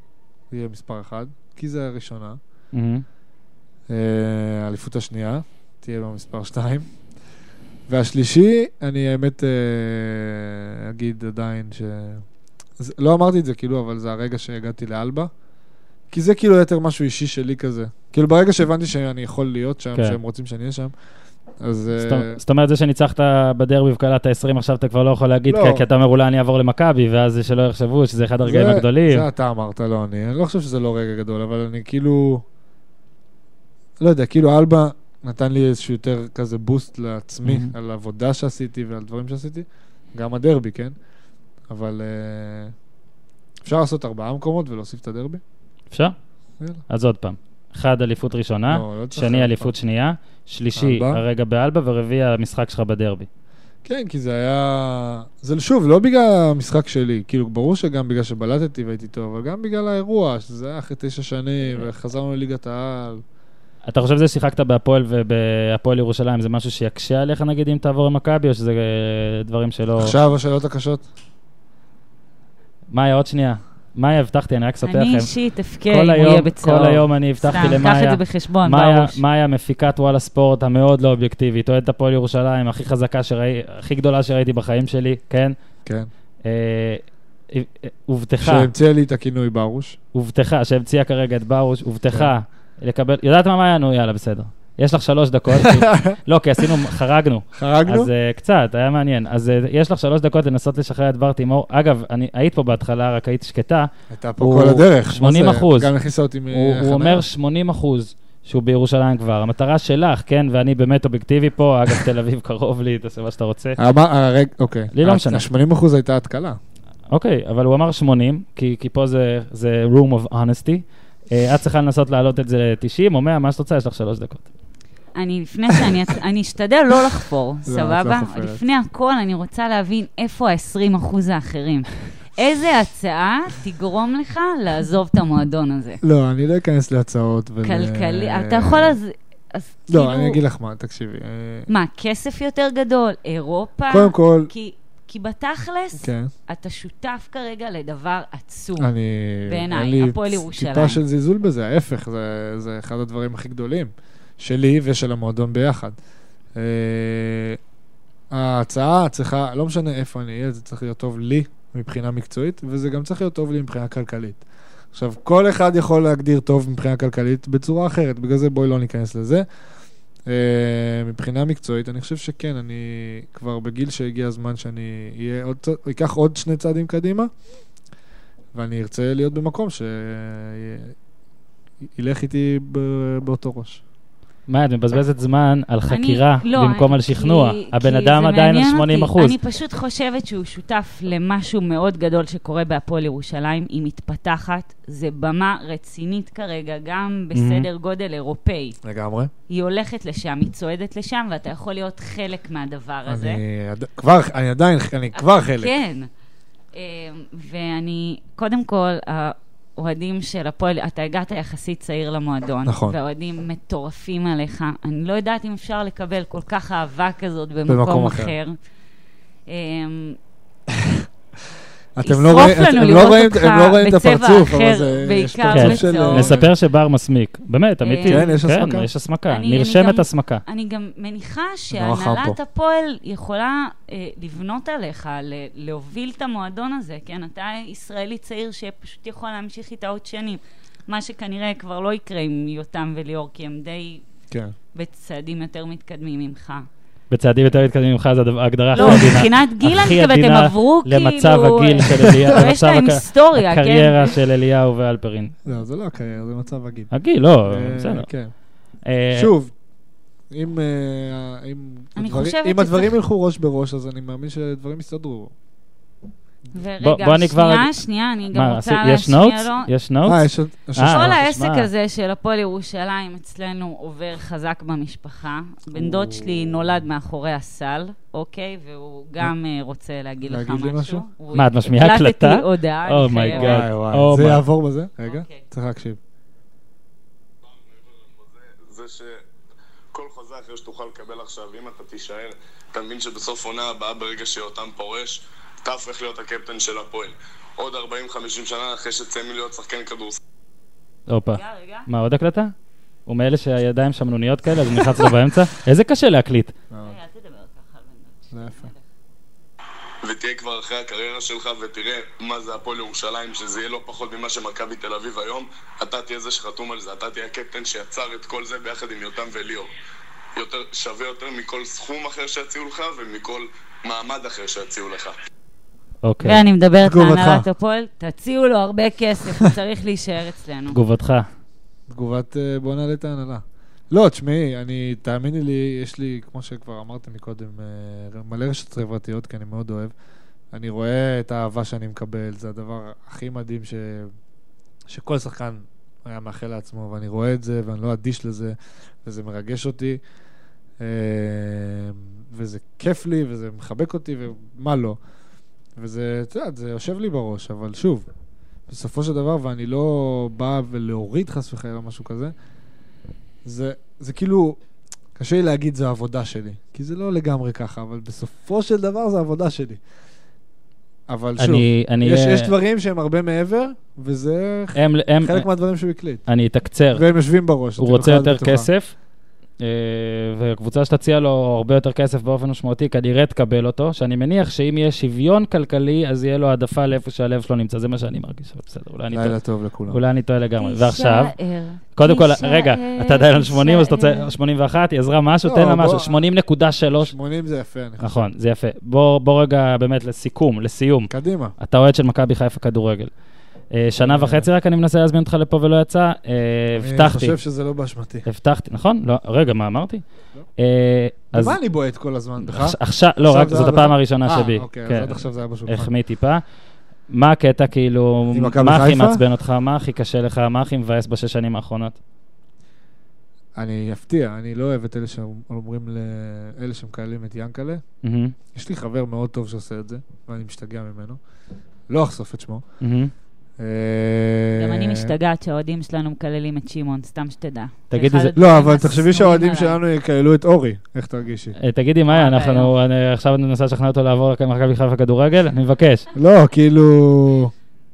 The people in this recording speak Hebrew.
יהיה מספר אחד, כי זה הראשונה. מהמם. אה, האליפות השנייה, תהיה במספר 2. והשלישי, אני האמת אה, אגיד עדיין ש... זה, לא אמרתי את זה כאילו, אבל זה הרגע שהגעתי לאלבה. כי זה כאילו יותר משהו אישי שלי כזה. כאילו ברגע שהבנתי שאני יכול להיות שם, כן. שהם רוצים שאני אהיה שם, אז... אה, זאת- זאת אומרת, זה שניצחת בדרבי וקלעת 20, עכשיו אתה כבר לא יכול להגיד, לא. כי- כי אתה אומר, אולי אני אעבור למכבי, ואז שלא יחשבו שזה אחד הרגעים זה- הגדולים. זה אתה אמרת, לא אני. אני לא חושב שזה לא רגע גדול, אבל אני כאילו... לא יודע, כאילו אלבה נתן לי איזשהו יותר כזה בוסט לעצמי, Mhm. על עבודה שעשיתי ועל דברים שעשיתי. גם הדרבי, כן? אבל אה, אפשר לעשות ארבעה מקומות ולהוסיף את הדרבי? אפשר? יאללה. אז עוד פעם. אחד, אליפות ראשונה, לא, לא צריך שני, ארבעה. אליפות שנייה, שלישי, אלבה. הרגע באלבה, ורביעי, המשחק שלך בדרבי. כן, כי זה היה... זה שוב, לא בגלל המשחק שלי. כאילו, ברור שגם בגלל שבלטתי והייתי טוב, אבל גם בגלל האירוע, שזה היה אחרי תשע שנים, אה. וחזרנו לליגת העל. אתה חושב שזה שיחקת בהפועל ובהפועל ירושלים, זה משהו שיקשה עליך נגיד אם תעבור למכבי, או שזה אה, דברים שלא... עכשיו השאלות הקשות. מאיה, עוד שנייה. מאיה, הבטחתי, אני רק אספר אני לכם. אישית אבכה אם כל הוא יהיה היום, בצהוב. כל היום אני הבטחתי סתם, קח את למאיה. זה בחשבון, מאיה, בראש. מאיה, מפיקת וואלה ספורט המאוד לא אובייקטיבית, אוהדת הפועל ירושלים, הכי חזקה שראיתי, הכי גדולה שראיתי בחיים שלי, כן? כן. אה, אה, הובטחה, שהמציאה לי את הכינוי בארוש. הובטחה, שהמציאה כרגע את ברוש, הובטחה לקבל, יודעת מה מאיה? נו, יאללה, בסדר. יש לך שלוש דקות, כי- לא, כי עשינו, חרגנו. חרגנו? אז אה, קצת, היה מעניין. אז אה, יש לך שלוש דקות לנסות לשחרר את בר תימור. אגב, אני- היית פה בהתחלה, רק היית שקטה. הייתה פה הוא כל הדרך. 80 מה זה? אחוז. גם הכניסה אותי הוא, מהחניה. הוא אומר 80 אחוז שהוא בירושלים כבר. המטרה שלך, כן, ואני באמת אובייקטיבי פה, אגב, תל אביב קרוב לי, תעשה מה שאתה רוצה. אמר- אה, רגע, אוקיי. לי לא משנה. ה-80 אחוז הייתה התקלה. אוקיי, אבל הוא אמר 80, כי, כי פה זה, זה room of honesty. אה, את צריכה לנסות להעלות את זה ל-90 או 100, מה שאת רוצה, יש לך שלוש דקות. אני, לפני שאני... אני אשתדל לא לחפור, לא, את לא סבבה? חופרת. לפני הכל, אני רוצה להבין איפה ה-20% האחרים. איזה הצעה תגרום לך לעזוב את המועדון הזה? לא, אני לא אכנס להצעות. ול- כלכלי, אתה יכול אז... אז כאילו... לא, אני אגיד לך מה, תקשיבי. אה, מה, כסף יותר גדול? אירופה? קודם כל, כי, כי בתכלס, כן, אתה שותף כרגע לדבר עצום. אני... בעיניי, אין לי הפועל טיפ- ירושלים. טיפה של זלזול בזה, ההפך, זה- זה אחד הדברים הכי גדולים. שלי ושל המועדון ביחד. אה, ההצעה צריכה, לא משנה איפה אני אהיה, זה צריך להיות טוב לי מבחינה מקצועית, וזה גם צריך להיות טוב לי מבחינה כלכלית. עכשיו, כל אחד יכול להגדיר טוב מבחינה כלכלית בצורה אחרת, בגלל זה בואי לא ניכנס לזה. אה, מבחינה מקצועית, אני חושב שכן, אני כבר בגיל שהגיע הזמן שאני אהיה עוד, צ- אקח עוד שני צעדים קדימה, ואני ארצה להיות במקום שילך איתי ב- באותו ראש. מה, את מבזבזת זמן על אני- חקירה לא, במקום אני- על שכנוע. כי- הבן כי אדם זה עדיין על מעניין 80 אותי. אחוז. אני פשוט חושבת שהוא שותף למשהו מאוד גדול שקורה בהפועל ירושלים, היא מתפתחת, זה במה רצינית כרגע, Mhm. גם בסדר גודל אירופאי. לגמרי. היא הולכת לשם, היא צועדת לשם, ואתה יכול להיות חלק מהדבר הזה. אני עד- כבר, אני עדיין, אני כבר חלק. כן. אה, ואני, קודם כל, האוהדים של הפועל, אתה הגעת יחסית צעיר למועדון. נכון. והאוהדים מטורפים עליך. אני לא יודעת אם אפשר לקבל כל כך אהבה כזאת במקום במקום אחר. אחר. אה, אתם לא ישרוף רואים, לנו אתם לא לראות רואים- אותך הם לא רואים את בצבע הפרצוף, אבל אחר, זה... יש בעיקר פרצוף כן. של- אה, נספר שבר מסמיק, באמת, אמיתי. כן, יש הסמכה. כן, יש הסמכה, אני- אני נרשמת גם- הסמכה. אני גם מניחה נורא חם שהנהלת פה. הפועל יכולה אה, לבנות עליך, ל- להוביל את המועדון הזה, כן? אתה ישראלי צעיר שפשוט יכול להמשיך איתה עוד שנים. מה שכנראה כבר לא יקרה עם יותם וליאור, כי הם די כן. בצעדים יותר מתקדמים ממך. בצעדים יותר מתקדמים ממך, זו הד- ההגדרה הכי לא, עדינה. מבחינת גיל אני הכי מתכוונת, הם עדינה עברו כאילו... למצב הגיל אה, של אליהו, יש למצב להם הכ- היסטוריה, כן? הקריירה של אליהו ואלפרין. לא, זה לא הקריירה, זה מצב הגיל. הגיל, לא, אה, בסדר. כן. אה, שוב, אם אה, אם אני הדברים- חושבת אם הדברים שצריך- ילכו ראש בראש, אז אני מאמין שהדברים יסתדרו. אה, בוא- ורגע, בוא אני כבר- שנייה, שנייה, אני גם מה, רוצה עשי- יש להשמיע נוטס? לו. יש אה, נוטס? יש עוד... יש אה, עוד- כל אבל העסק תשמע. הזה של הפועל ירושלים אצלנו עובר חזק במשפחה. בן דוד שלי נולד מאחורי הסל, אוקיי? והוא גם אה, רוצה להגיד לך להגיד לי משהו? משהו. הוא- מה, את משמיעה הקלטה? הקלטתי הודעה, Oh אני my חייבת. God. וואי, Oh וואי. זה my- יעבור בזה? רגע, אוקיי. צריך להקשיב. זה שכל חוזה אחר שתוכל לקבל עכשיו, אם אתה תישאר, אתה מבין שבסוף עונה הבאה, ברגע שיותם פורש, אתה הופך להיות הקפטן של הפועל. עוד 40-50 שנה אחרי שתסיימי להיות שחקן כדורסל. הופה. רגע, רגע. מה, עוד הקלטה? הוא מאלה שהידיים שמנוניות כאלה, אז הוא נלחץ לו באמצע? איזה קשה להקליט. רגע, אל תדבר ככה על בן דוד. זה היה יפה. ותהיה כבר אחרי הקריירה שלך ותראה מה זה הפועל ירושלים, שזה יהיה לא פחות ממה שמכבי תל אביב היום. אתה תהיה זה שחתום על זה, אתה תהיה הקפטן שיצר את כל זה ביחד עם יותם וליאור. יותר, שווה יותר מכל סכום אחר שיציעו לך ומכל מעמד אחר שיציעו לך. אוקיי, ואני מדברת תגובתך. להנהלת הפועל, תציעו לו הרבה כסף, הוא צריך להישאר אצלנו. תגובתך. תגובת אה, בוא נעלה את ההנהלה. לא, תשמעי, אני, תאמיני לי, יש לי, כמו שכבר אמרתי מקודם, אה, מלא רשתות חברתיות, כי אני מאוד אוהב. אני רואה את האהבה שאני מקבל, זה הדבר הכי מדהים ש... שכל שחקן היה מאחל לעצמו, ואני רואה את זה, ואני לא אדיש לזה, וזה מרגש אותי, אה, וזה כיף לי, וזה מחבק אותי, ומה לא. וזה, את יודעת, זה יושב לי בראש, אבל שוב, בסופו של דבר, ואני לא בא ולהוריד חס וחלילה או משהו כזה, זה, זה כאילו, קשה לי להגיד זו העבודה שלי, כי זה לא לגמרי ככה, אבל בסופו של דבר זו העבודה שלי. אבל שוב, אני... אני- יש, אה, יש דברים שהם הרבה מעבר, וזה ח- הם- הם- חלק מהדברים שהוא הקליט. אני אתקצר. והם יושבים בראש. הוא אתם רוצה בכלל יותר בטוחה. כסף, אה, והקבוצה שתציע לו הרבה יותר כסף באופן משמעותי, כנראה תקבל אותו, שאני מניח שאם יהיה שוויון כלכלי, אז יהיה לו העדפה לאיפה שהלב שלו נמצא, זה מה שאני מרגיש, אבל בסדר, אולי אני טועה. לילה טוב לכולם. אולי אני טועה לגמרי. ועכשיו, תישאר, קודם כל, תישאר, רגע, אה, אתה עדיין על 80, אז אתה תישאר. רוצה 81, היא עזרה משהו, לא, תן לה בוא- משהו, 80.3. 80 זה יפה, אני חושב. לא- נכון, זה יפה. בוא בוא רגע באמת לסיכום, לסיום. קדימה. אתה אוהד של מכבי חיפה כדורגל. אה, שנה וחצי רק אני מנסה להזמין אותך לפה ולא יצא, אה, אני הבטחתי. חושב שזה לא באשמתי. הבטחתי, נכון? לא, רגע, מה אמרתי? לא. אה, אז מה אני בועט כל הזמן בך? עכש- עכשיו, לא, עכשיו רק זה זאת עד הפעם עכשיו? הראשונה שבי. אה, אוקיי, כן. אז עד עכשיו זה היה בשולחן. החמיא טיפה. מה הקטע, כאילו, עם מכבי מה הכי חיפה? מעצבן אותך, מה הכי קשה לך, מה הכי מבאס בשש שנים האחרונות? אני אפתיע, אני לא אוהב את אלה שאומרים לאלה שמקללים את ינקלה. מהמם, יש לי חבר מאוד טוב שעושה את זה, ואני משתגע ממנו. לא אחשוף את שמו. אה, מהמם. גם גם אה, אני משתגעת שהאוהדים שלנו מקללים את שמעון, סתם שתדע. תגיד זה אחד איזה- לא, הדברים אבל תחשבי השנואים שהאוהדים עליי. שלנו יקללו את אורי. איך תרגישי? אה, תגידי, מאיה, מה אנחנו, אני- עכשיו אני מנסה לשכנע אותו לעבור למכבי חיפה כדורגל? אני מבקש. לא, כאילו...